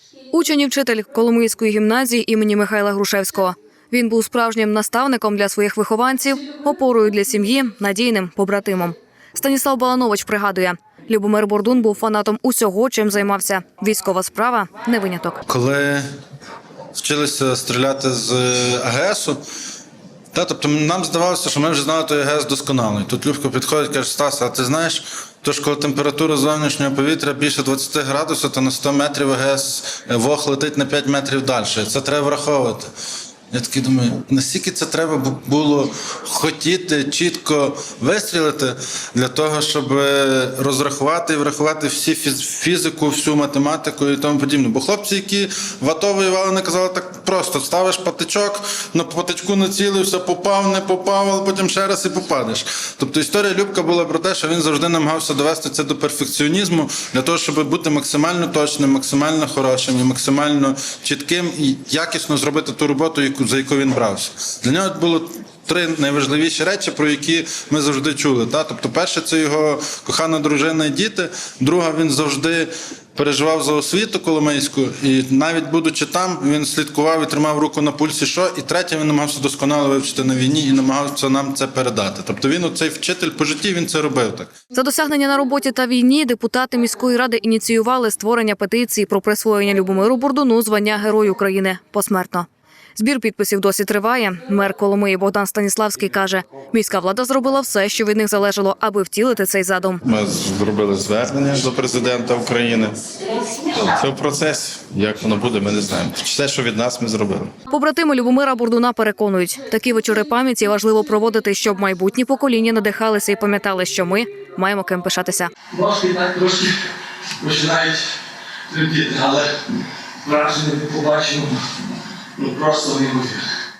Учень і вчитель Коломийської гімназії імені Михайла Грушевського. Він був справжнім наставником для своїх вихованців, опорою для сім'ї, надійним побратимом. Станіслав Баланович пригадує, Любомир Бордун був фанатом усього, чим займався. Військова справа не виняток. коли вчилися стріляти з АГСу, та, тобто нам здавалося, що ми вже знали той АГС досконало. І тут Любко підходить каже, Стас, а ти знаєш, то ж коли температура зовнішнього повітря більше 20 градусів, то на 100 метрів ГЕС вог летить на 5 метрів далі. Це треба враховувати. Я такий думаю, наскільки це треба було хотіти чітко вистрілити для того, щоб е, розрахувати і врахувати всі фіз- фізику, всю математику і тому подібне. Бо хлопці, які в АТО воювали, не казали так просто: ставиш патичок, на патичку націлився, попав, не попав, але потім ще раз і попадеш. Тобто історія Любка була про те, що він завжди намагався довести це до перфекціонізму для того, щоб бути максимально точним, максимально хорошим і максимально чітким і якісно зробити ту роботу, яку за яку він брався. Для нього було. Три найважливіші речі, про які ми завжди чули. Та? Тобто, перше, це його кохана дружина і діти. Друга, він завжди переживав за освіту Коломийську, і навіть будучи там, він слідкував і тримав руку на пульсі. Що і третє, він намагався досконало вивчити на війні і намагався нам це передати. Тобто, він оцей вчитель по житті він це робив так. За досягнення на роботі та війні депутати міської ради ініціювали створення петиції про присвоєння Любомиру Бордуну звання Герой України посмертно. Збір підписів досі триває. Мер Коломиї Богдан Станіславський каже, міська влада зробила все, що від них залежало, аби втілити цей задум. Ми зробили звернення до президента України. Це в процесі. Як воно буде, ми не знаємо. Все, що від нас, ми зробили. Побратими Любомира Бордуна переконують, такі вечори пам'яті важливо проводити, щоб майбутні покоління надихалися і пам'ятали, що ми маємо ким пишатися. Ножки так трошки починають тремтіти, але враження побаченого ну просто неймовірне.